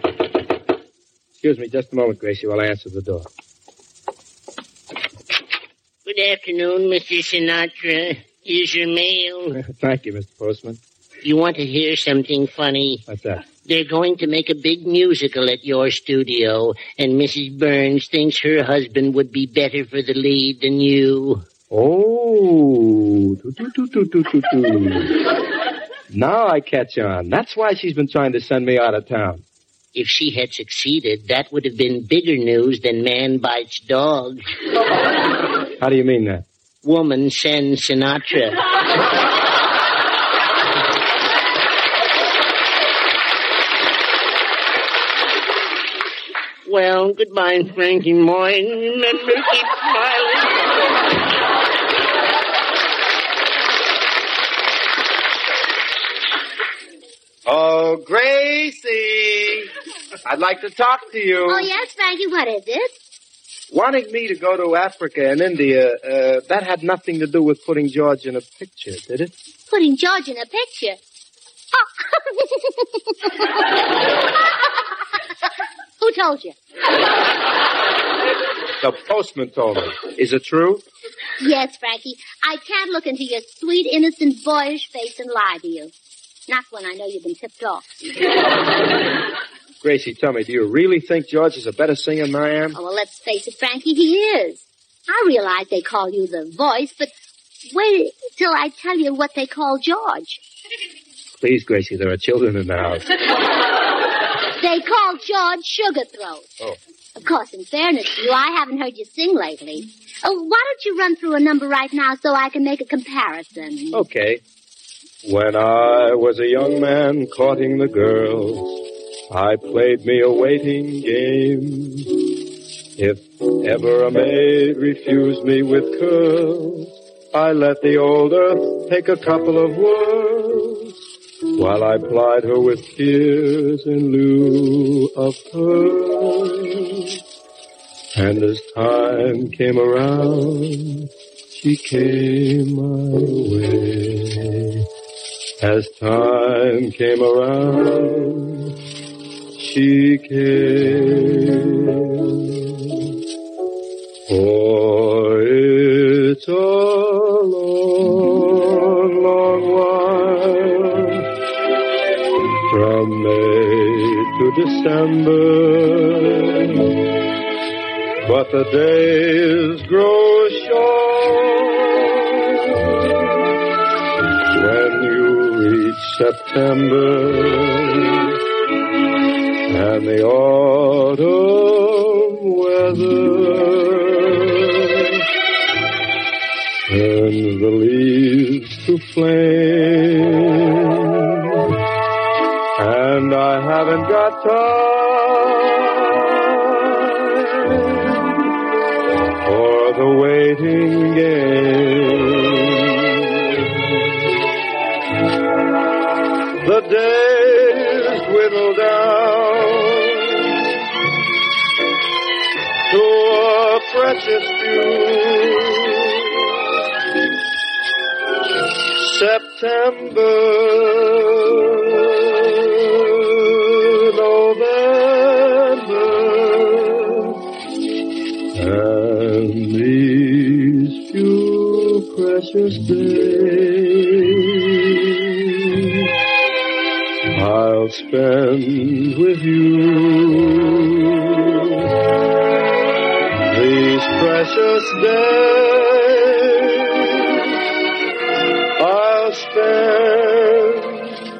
Excuse me just a moment, Gracie, while I answer the door. Good afternoon, Mr. Sinatra. Here's your mail. Thank you, Mr. Postman. You want to hear something funny? What's that? They're going to make a big musical at your studio, and Mrs. Burns thinks her husband would be better for the lead than you. Oh. Now I catch on. That's why she's been trying to send me out of town. If she had succeeded, that would have been bigger news than man bites dog. How do you mean that? Woman sends Sinatra. Well, goodbye, Frankie Moyne. Remember, keep Oh, Gracie! I'd like to talk to you. Oh, yes, Frankie, what is it? Wanting me to go to Africa and India, uh, that had nothing to do with putting George in a picture, did it? Putting George in a picture. Oh. Who told you? The postman told me. Is it true? Yes, Frankie. I can't look into your sweet, innocent, boyish face and lie to you. Not when I know you've been tipped off. Gracie, tell me, do you really think George is a better singer than I am? Oh, well, let's face it, Frankie, he is. I realize they call you the voice, but wait till I tell you what they call George. Please, Gracie, there are children in the house. They call George Sugar Throat. Oh. Of course, in fairness to you, I haven't heard you sing lately. Oh, why don't you run through a number right now so I can make a comparison? Okay. When I was a young man courting the girls, I played me a waiting game. If ever a maid refused me with curls, I let the old earth take a couple of whirls while I plied her with tears in lieu of pearls. And as time came around, she came my way. As time came around, she came. For it's a long, long while from May to December. But the days grow short when you reach September and the autumn weather turns the leaves to flame, and I haven't got time for the waiting game. The days dwindle down to a precious few. September, November, and these few precious days. I'll spend with you these precious days. I'll spend